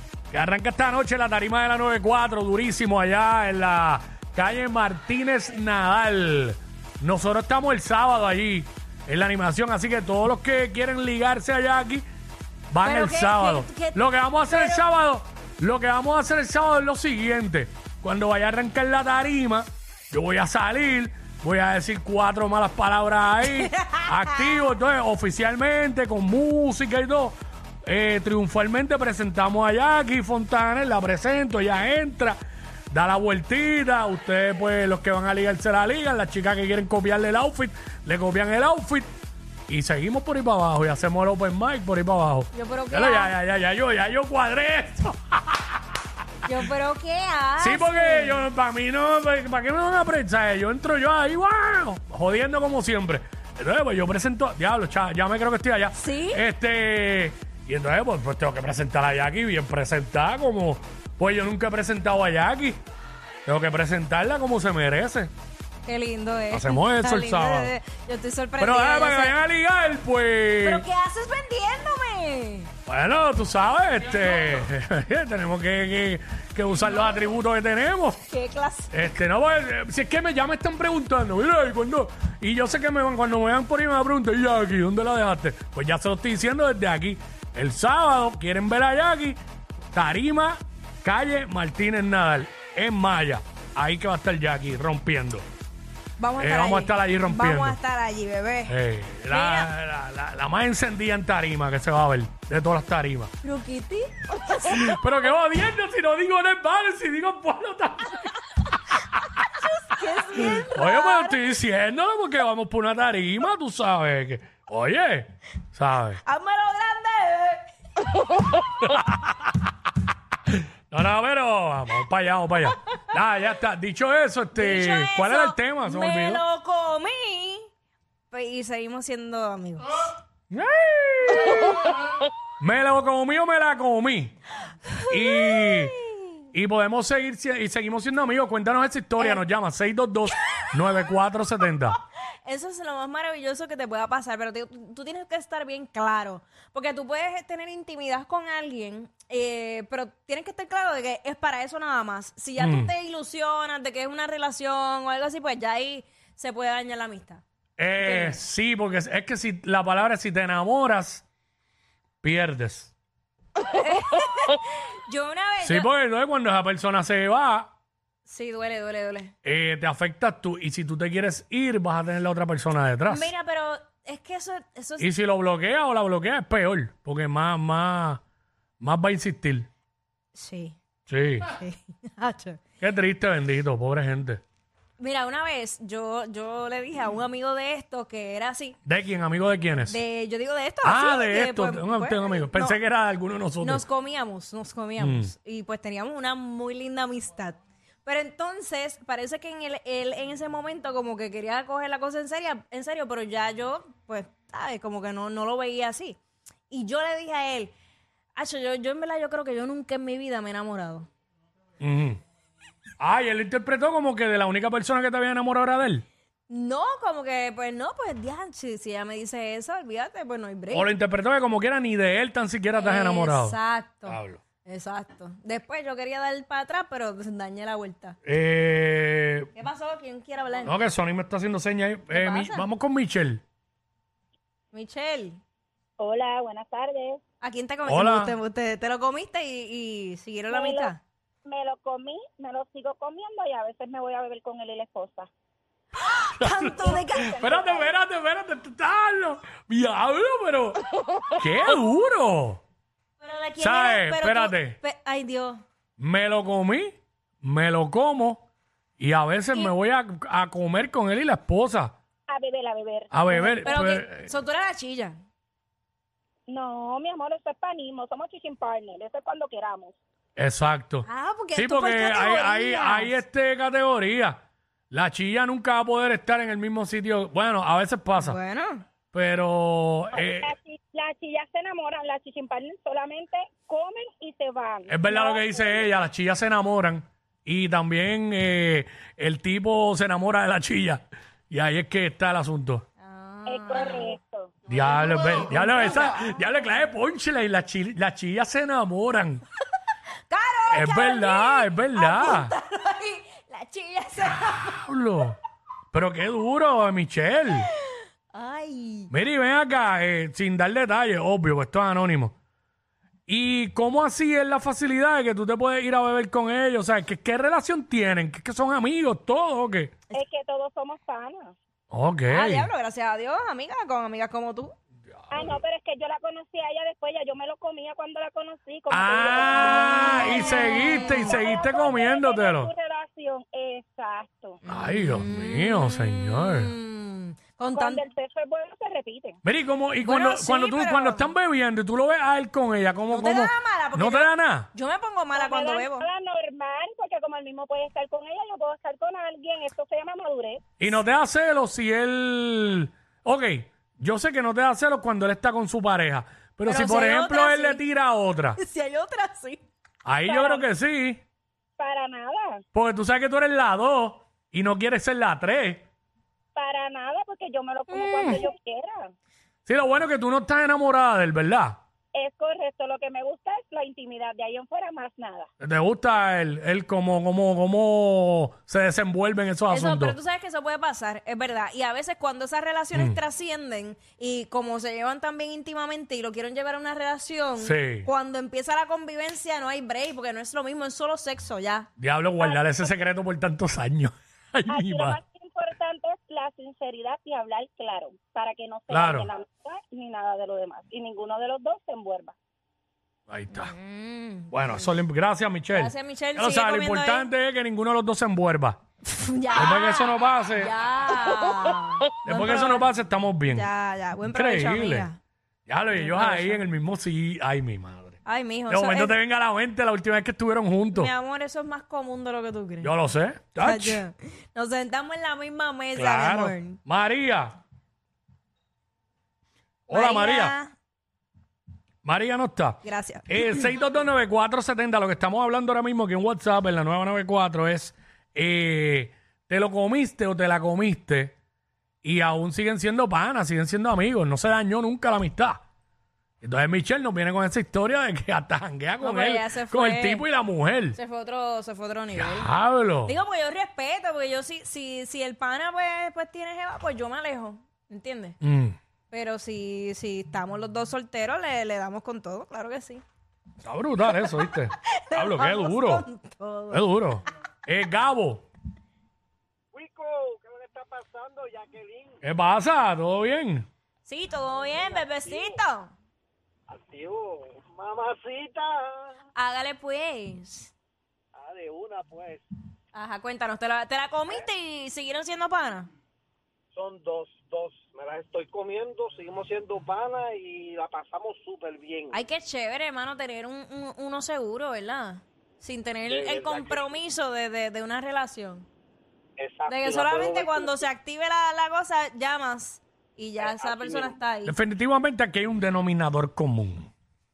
Que arranca esta noche la tarima de la 94, durísimo allá en la calle Martínez Nadal. Nosotros estamos el sábado allí en la animación, así que todos los que quieren ligarse a Jackie van Pero el qué- sábado. qué- qué- lo que vamos a hacer el pero- sábado, lo que vamos a hacer el sábado es lo siguiente. Cuando vaya a arrancar la tarima, yo voy a salir, voy a decir cuatro malas palabras ahí, activo, entonces oficialmente, con música y todo. eh, triunfalmente presentamos a Jackie Fontanes, la presento, ella entra, da la vueltita, ustedes pues los que van a ligarse la ligan, las chicas que quieren copiarle el outfit, le copian el outfit y seguimos por ahí para abajo y hacemos el open mic por ahí para abajo. Yo, pero qué Ya, ya, ya, ya, ya, yo, ya yo cuadré esto. Yo, pero ¿qué haces? Ah, Sí, porque yo, para mí no, ¿para qué me van a prestar? Yo entro yo ahí, wow, jodiendo como siempre. Entonces, pues yo presento, diablo, cha, ya me creo que estoy allá. ¿Sí? Este, y entonces, pues, pues, tengo que presentar a Jackie bien presentada, como, pues yo nunca he presentado a Jackie. Tengo que presentarla como se merece. Qué lindo es. Hacemos eso Está el lindo, sábado. eh, Yo estoy sorprendida. Pero ah, yo para que sé. vayan a ligar, pues. ¿Pero qué haces vendiéndome? Bueno, tú sabes, este, tenemos que, que- que usar los atributos que tenemos. ¿Qué clase? Este, no, pues, eh, si es que me, ya me están preguntando, mira, y cuando, y yo sé que me van, cuando me van por ahí me van a preguntar, ¿y Jackie, dónde la dejaste? Pues ya se lo estoy diciendo desde aquí. El sábado quieren ver a Jackie, Tarima, calle Martínez Nadal, en Maya. Ahí que va a estar Jackie rompiendo. Vamos a Eh, estar vamos a allí. estar allí rompiendo. Vamos a estar allí, bebé. Eh, Mira. la, la- la- la más encendida en Tarima que se va a ver, de todas las tarimas. Pero, Kitty, Pero qué jodiendo si no digo en el bar, si digo pueblo también. ¿qué es bien? Oye, pero estoy diciéndolo porque vamos por una tarima, tú sabes. Que, oye, ¿sabes? Házmelo grande. No, no, pero vamos para allá, vamos para allá. Nada, ya está. Dicho eso, este, Dicho ¿cuál eso, era el tema? Se me me olvidó. lo comí. Pues, y seguimos siendo amigos. ¡Ay! Me lo comí o me la comí. Y, y podemos seguir si- y seguimos siendo amigos. Cuéntanos esa historia, Eh. nos llama 622-9470. Eso es lo más maravilloso que te pueda pasar, pero te- tú tienes que estar bien claro, porque tú puedes tener intimidad con alguien, eh, pero tienes que estar claro de que es para eso nada más. Si ya Mm. tú te ilusionas de que es una relación o algo así, pues ya ahí se puede dañar la amistad. Eh, sí, porque es, es que si la palabra es si te enamoras, pierdes. Yo una vez... Sí, yo- porque entonces cuando esa persona se va, sí, duele, duele, duele. eh, te afectas tú. Y si tú te quieres ir, vas a tener la otra persona detrás. Mira, pues- pero es que eso, eso es- Y si lo bloqueas o la bloqueas, es peor, porque más, más, más va a insistir. Sí. Sí. Hacho. Qué triste, bendito, pobre gente. Mira, una vez yo, yo le dije a un amigo de esto que era así. ¿De quién? ¿Amigo de quién es? De, yo digo de esto. ah, así, de que, esto. pues, tengo, pues, tengo amigos. Pensé no. que era de alguno de nosotros. Nos comíamos, nos Mm. comíamos. Y pues teníamos una muy linda amistad. Pero entonces, parece que en el, él en ese momento como que quería coger la cosa en serio, en serio pero ya yo, pues, ¿sabes? Como que no, no lo veía así. Y yo le dije a él, Acho, yo, yo en verdad yo creo que yo nunca en mi vida me he enamorado. Ujú. Ah, y él lo interpretó como que de la única persona que te había enamorado era de él. No, como que, pues no, pues, ya, si, si ella me dice eso, olvídate, pues no hay break. O lo interpretó que como quiera ni de él tan siquiera estás enamorado. Exacto. Pablo. Exacto. Después yo quería dar para atrás, pero dañé la vuelta. Eh, ¿Qué pasó? ¿Quién quiere hablar? no, que Sony me está haciendo señas. ahí. ¿Qué Eh, mi- pasa? vamos con Michelle. Michelle, Hola, buenas tardes. ¿a quién te comiste? Hola. Usted, usted- te lo comiste y, y siguieron la Me lo- mitad. Me lo comí, me lo sigo comiendo y a veces me voy a beber con él y la esposa. Tanto de ca- Espérate, espérate, espérate. tú estás hablo. Diablo, pero. ¡Qué duro! Pero de quién ¿Sabe? era- pero tú- Espérate. pe- ay, Dios. Me lo comí, me lo como y a veces me voy a, a comer con él y la esposa. A beber, a beber. A beber. Pero que. pues, So, tú eras la chilla. No, mi amor, eso es panismo. Somos chichin partner. Eso es cuando queramos. Exacto. Ah, porque Sí, esto por porque hay, hay, categorías. hay este categoría. La chilla nunca va a poder estar en el mismo sitio. Bueno, a veces pasa. Bueno. Pero eh, Las chi- las chillas se enamoran. Las chichin partner solamente comen y se van. es verdad No, lo que dice ella, las chillas se enamoran y también eh, el tipo se enamora de la chilla. Y ahí es que está el asunto. Ah. Es correcto. Diablo, ve- diablo, esa, diablo, clave ponchela y las chi- las chillas se enamoran. ¡Claro! Es verdad, es verdad. apúntalo ahí. La chilla se... Diablo. Pero qué duro, Michelle. ¡Ay! Miri, ven acá, eh, sin dar detalles, obvio, pues esto es anónimo. ¿Y cómo así es la facilidad de que tú te puedes ir a beber con ellos? O sea, ¿qué, qué relación tienen? ¿Que, que son amigos todos o qué? Es que todos somos panas. Ok. Ah, diablo, gracias a Dios, amiga, con amigas como tú. Ah, no, pero es que yo la conocí a ella después, ya yo me lo comía cuando la conocí. como que Ah, yo- y seguiste, y Como que seguiste era comiéndotelo. tu relación, exacto. Ay, Dios mío, señor. Mm, con tan... Cuando el sexo es bueno, se repite. Miri, ¿cómo- y Bueno, cuando, sí, cuando tú pero- cuando están bebiendo y tú lo ves a él con ella, ¿cómo? No te cómo? da mala, porque ¿No te yo- da nada? Yo me pongo mala Ah, cuando No me da bebo. nada normal, porque como el mismo puede estar con ella, yo puedo estar con alguien. Esto se llama madurez. Y no te da celos si él. Ok, yo sé que no te da celos cuando él está con su pareja. Pero, Pero si, si por hay ejemplo, otra, él le sí. tira a otra, Si hay otra, sí. ahí yo creo que sí. Para nada, Porque tú sabes que tú eres la 2 y no quieres ser la 3. para nada, porque yo me lo como Mm. cuando yo quiera. Sí, lo bueno es que tú no estás enamorada de él, ¿verdad? Es correcto, lo que me gusta es la intimidad, de ahí en fuera más nada. Te gusta él, él como, como, como se desenvuelven esos Eso, pero tú asuntos. sabes que eso puede pasar, es verdad. Y a veces cuando esas relaciones Mm. trascienden y como se llevan tan bien íntimamente y lo quieren llevar a una relación, Sí. cuando empieza la convivencia no hay break porque no es lo mismo, es solo sexo ya. Diablo, guardar ese secreto por tantos años. Ay, Aquí mi lo madre. más importante es la sinceridad y hablar claro, para que no se Claro. dañe la amistad ni nada de lo demás. Y ninguno de los dos se envuelva. Ahí está. Mm. Bueno, eso le- gracias, Michelle. Gracias, Michelle. Ya lo Sigue sabes, lo comiendo ahí. importante es que ninguno de los dos se envuelva. Después que ya. eso no pase, Ya. después que eso no pase, estamos bien. Ya, ya. Buen provecho, Increíble. amiga. Ya lo ellos ahí en el mismo sí. Ay, mi madre. Ay, mijo. De eso momento es- te venga a la mente la última vez que estuvieron juntos. mi amor, eso es más común de lo que tú crees. Yo lo sé. O sea, Ach, yo- Nos sentamos en la misma mesa, mi claro. amor. María. Hola, María. María no está. Gracias. Eh, 6229470, lo que estamos hablando ahora mismo aquí en WhatsApp, en la 994, es eh, te lo comiste o te la comiste y aún siguen siendo panas, siguen siendo amigos, no se dañó nunca la amistad. Entonces Michelle nos viene con esa historia de que hasta janguea con pero él, ya se con fue. el tipo y la mujer. Se fue otro, se fue otro nivel. Diablo. Digo, porque yo respeto, porque yo si, si, si el pana pues, pues tiene jeva, pues yo me alejo, ¿entiendes? Mm, Pero si, si estamos los dos solteros, le, le damos con todo, claro que sí. está brutal eso, ¿viste? Diablo, qué Vamos duro. con todo. Qué duro. Eh, Gabo, Wico, ¿qué es lo que está pasando, Jacqueline? ¿qué pasa? ¿Todo bien? Sí, todo bien, bebecito. Activo, mamacita. Hágale pues. Ah, de una, pues. Ajá, cuéntanos, ¿te la, te la comiste y siguieron siendo panas? Son dos, dos. Me las estoy comiendo, seguimos siendo panas y la pasamos súper bien. Ay, qué chévere, hermano, tener un, un- uno seguro, ¿verdad? Sin tener De el verdad que sí. compromiso de, de, de una relación. Exacto. De que Ah, la puedo solamente ver cuando se active la, la cosa, llamas y ya Eh, esa así persona mismo. está ahí. Definitivamente aquí hay un denominador común.